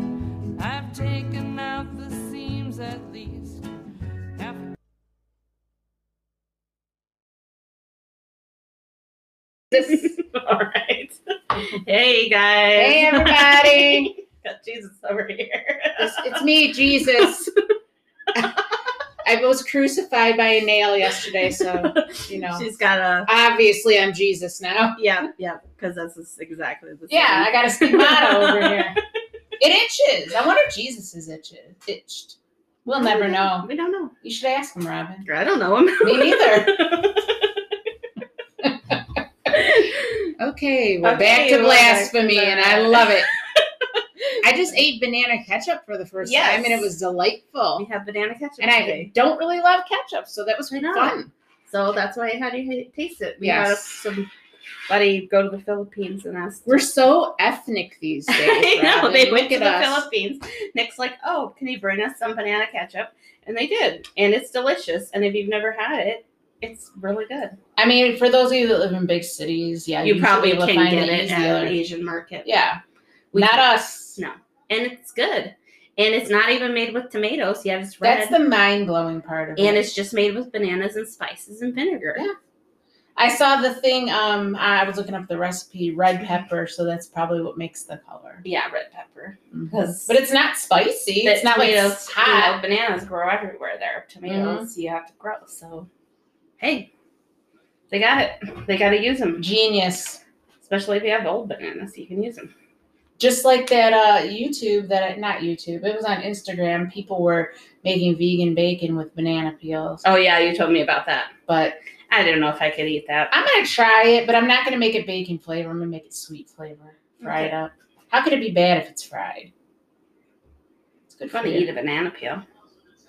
I've taken out the seams at least. half- This, All right. Hey guys. hey everybody, Got Jesus over here. it's, it's me, Jesus. I was crucified by a nail yesterday, so you know, She's got a obviously I'm Jesus now. yeah, yeah, because that's just exactly the same. Yeah, I got a stigmata over here. It itches. I wonder if Jesus is itches. Itched. We'll never know. We don't know. You should ask him, Robin. I don't know him. Me neither. Okay, we're back Okay, to we're blasphemy, back to and that. I love it. I just ate banana ketchup for the first Yes. time, and it was we delightful. have banana ketchup And I today. don't really love ketchup, so that was I know. fun. So that's why I had you ha- taste it. We Yes. had somebody go to the Philippines and asked. We're so ethnic these days. I know Robin. they went Look to at the us. Philippines. Nick's like, "Oh, can you bring us some banana ketchup?" And they did, and it's delicious. And if you've never had it, it's really good. I mean, for those of you that live in big cities, yeah, you should be probably able to can find get it at an easier. Asian market. Yeah, We not can- us. No. and it's good. And it's not even made with tomatoes. Yeah, it's red. That's the mind blowing part of it. and it's just made with bananas and spices and vinegar. Yeah. I saw the thing. Um, I was looking up the recipe, red pepper. So that's probably what makes the color. Mm. Yeah, red pepper. Because But it's not spicy. It's not like tomatoes, it's you know, hot. Mm-hmm. bananas grow everywhere there. Tomatoes, you have to grow. So, hey, they got it. They got to use them. Genius. Especially if you have old bananas, you can use them. Just like that uh, YouTube that not YouTube, it was on Instagram. People were making vegan bacon with banana peels, Oh, yeah, you told me about that. but I don't know if I could eat that. I'm gonna try it. But I'm not gonna make it bacon flavor. I'm gonna make it sweet flavor, fried Okay. up. How could it be bad if it's fried? It's good It's for fun to you. eat a banana peel.